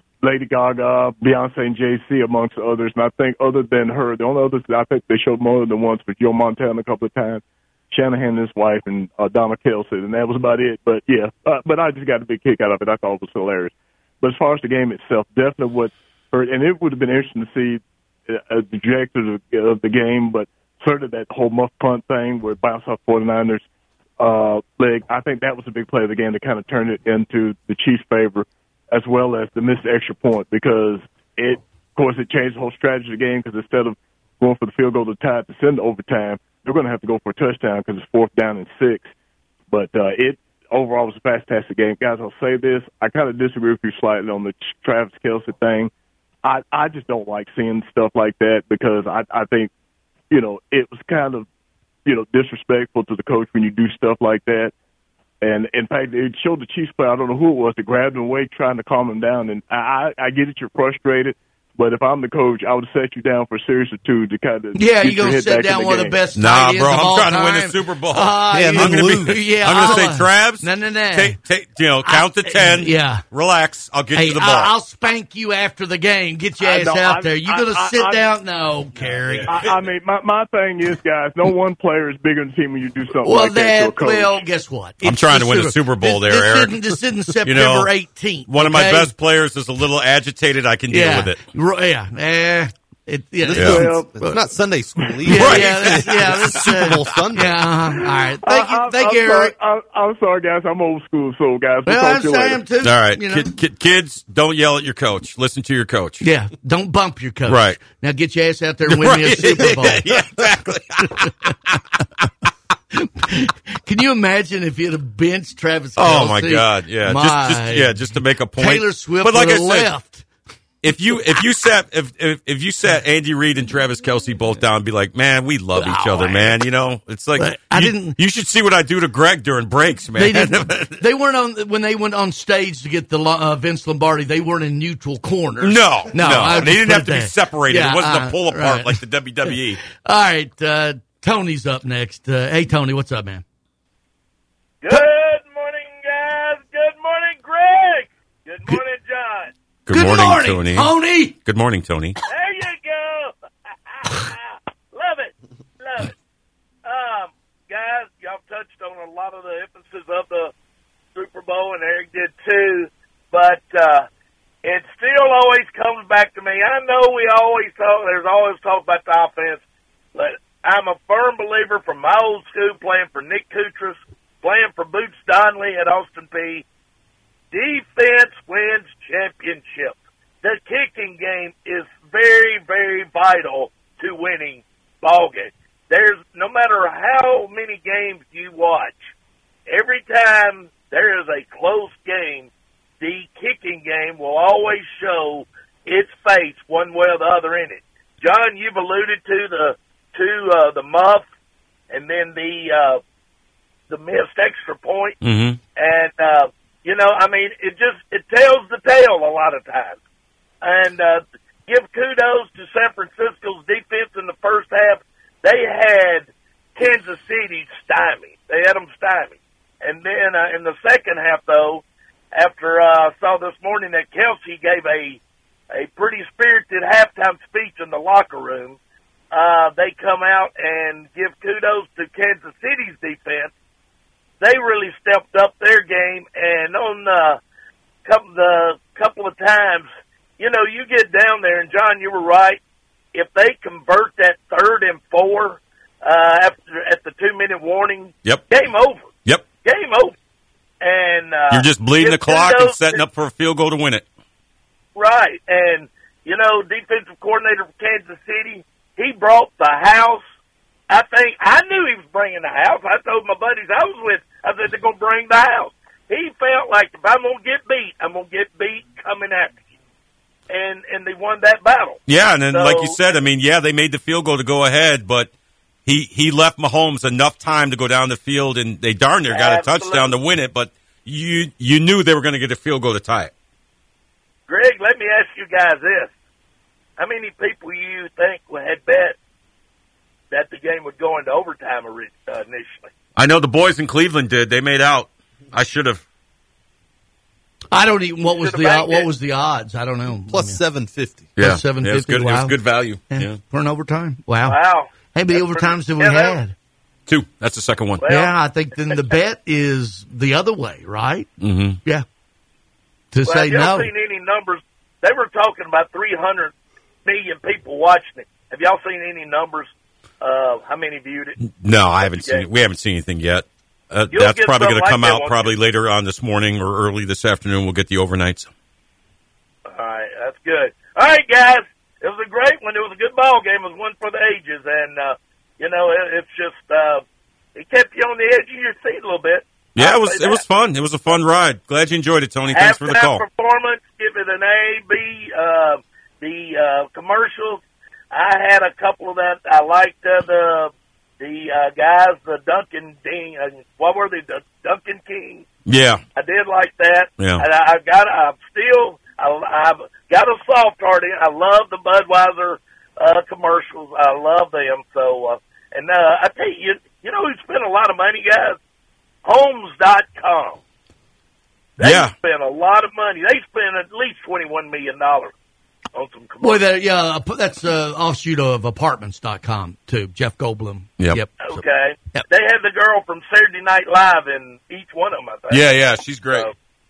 Lady Gaga, Beyonce, and Jay Z, amongst others. And I think other than her, the only others that I think they showed more than once was Joe Montana a couple of times, Shanahan and his wife, and uh, Donna Kelce, and that was about it. But yeah, uh, but I just got a big kick out of it. I thought it was hilarious. But as far as the game itself, definitely what hurt, and it would have been interesting to see a the trajectory of, of the game, but sort of that whole muff punt thing where it bounced off 49ers uh, leg. I think that was a big play of the game to kind of turn it into the Chiefs' favor, as well as the missed extra point because it, of course, it changed the whole strategy of the game because instead of going for the field goal to tie to send overtime, they're going to have to go for a touchdown because it's fourth down and six. But uh, it overall was a fantastic game, guys. I'll say this: I kind of disagree with you slightly on the Travis Kelce thing. I I just don't like seeing stuff like that because I I think you know it was kind of you know disrespectful to the coach when you do stuff like that. And in fact, it showed the Chiefs player. I don't know who it was that grabbed him away, trying to calm him down. And I, I, I get it, you're frustrated. But if I'm the coach, I would set you down for a series or two to kind of Yeah, get you gonna your head sit back in down one of the game. best Nah, tight ends bro, of I'm all trying to win a time. Super Bowl. Ah, I'm yeah, gonna be. Yeah, I'm gonna ah. say, I'll- Travis. No, no, no. Take, take, you know, count to ten. yeah. Relax. I'll get Hey, you the ball. I- I'll spank you after the game. Get your ass know, out I- there. You I- gonna I- sit I- down? No, Kerry. I, I mean, my my thing is, guys, no one player is bigger than the team when you do something Well, like that that coach. well, guess what? I'm trying to win a Super- Super Bowl this, there, this Eric. Isn't, this isn't September 18th. One of my best players is a little agitated. I can deal with it. R- yeah. Eh, it, yeah. This Yeah. isn't- it's not Sunday school either. Yeah, Right. yeah, that's, yeah, that's, uh, Super Bowl Sunday. Yeah, uh-huh. all right. Thank you, I, I, thank I'm you, sorry, Eric. I, I'm sorry, guys. I'm old school, so guys. We'll Well, talk I to you too. All right, You know? Kid, kid, kids, don't yell at your coach. Listen to your coach. Yeah, don't bump your coach. Right. Now get your ass out there and win me a Super Bowl. yeah, exactly. Can you imagine if you'd have benched Travis Oh my God! Yeah, My just, just yeah, just to make a point. Taylor Swift but like I said, left. If you if you sat if, if if you sat Andy Reid and Travis Kelce both down, and be like, man, we love each other, man. man. You know, it's like But I didn't- You should see what I do to Greg during breaks, man. They didn't. they weren't on when they went on stage to get the uh, Vince Lombardi. They weren't in neutral corners. no, no, I they didn't have it to be separated. Yeah, it wasn't uh, a pull apart right. like the WWE. All right, uh, Tony's up next. Uh, hey, Tony, what's up, man? Good morning, guys. Good morning, Greg. Good morning, Jon. Good, Good morning, morning, Tony. Tony. Good morning, Tony. There you go. Love it. Love it. Um, guys, y'all touched on a lot of the emphasis of the Super Bowl, and Eric did too. But uh, it still always comes back to me. I know we always talk. There's always talk about the offense, but I'm a firm believer from my old school playing for Nick Kutris, playing for Boots Donnelly at Austin Peay. Defense wins championships. The kicking game is very, very vital to winning ball games. There's no matter how many games you watch, every time there is a close game, the kicking game will always show its face one way or the other in it. Jon, you've alluded to the to uh, the muff and then the uh, the missed extra point, Mm-hmm. and uh, you know, I mean, it just it tells the tale a lot of times. And uh, give kudos to San Francisco's defense in the first half. They had Kansas City stymied. They had them stymied. And then uh, in the second half, though, after uh, I saw this morning that Kelce gave a a pretty spirited halftime speech in the locker room, uh, they come out and give kudos to Kansas City's defense. They really stepped up their game, and on uh, couple the couple of times, you know, you get down there, and Jon, you were right. If they convert that third and four uh, after at the two minute warning, Yep. game over, Yep. game over. And uh, You're just bleeding the clock and setting up for a field goal to win it. Right. And, you know, defensive coordinator for Kansas City, he brought the house. I think, I knew he was bringing the house. I told my buddies I was with, I said, they're going to bring the house. He felt like if I'm going to get beat, I'm going to get beat coming after you. And, and they won that battle. Yeah, and then So- like you said, I mean, yeah, they made the field goal to go ahead, but he he left Mahomes enough time to go down the field, and they darn near got a touchdown to win it. But you you knew they were going to get a field goal to tie it. Greg, let me ask you guys this. How many people you think had bet that the game would go into overtime uh, initially? I know the boys in Cleveland did. They made out. I should have. I don't even. What was the banked what was the odds? I don't know. Plus seven fifty. Yeah, Plus seven Yeah, it was good. It was good value. Yeah. Yeah. for an overtime. Wow. Wow. How many That's overtimes have we yeah, had? Two. That's the second one. Well- yeah, I think then the bet is the other way, right? Mm-hmm. Yeah. To Well, say have y'all no. seen any numbers? They were talking about 300 million people watching it. Have y'all seen any numbers? Uh, how many viewed it? No, I haven't seen. it. We haven't seen anything yet. Uh, that's probably going to come that, out probably you? later on this morning or early this afternoon. We'll get the overnights. All right, that's good. All right, guys, it was a great one. It was a good ball game. It was one for the ages, and uh, you know, it, it's just uh, it kept you on the edge of your seat a little bit. Yeah, I'll it was it was fun. It was a fun ride. Glad you enjoyed it, Tony. Thanks for the call. performance, give it an A, B. Uh, the uh, commercials, I had a couple of that. I liked uh, the the uh, guys, the Duncan Ding. Uh, what were they? The Duncan King Yeah. I did like that. Yeah. And I, I've got, I'm still, I, I've got a soft heart. in- I love the Budweiser uh, commercials. I love them. So, uh, and uh, I tell you, you, you know who spent a lot of money, guys? Homes.com. They Yeah. spent a lot of money. They spent at least $21 million on some. Boy, that yeah, uh, that's uh, offshoot of apartments.com too. Jeff Goldblum. Yep. Yep. Okay. They had the girl from Saturday Night Live in each one of them, I think. Yeah, yeah, she's great. So,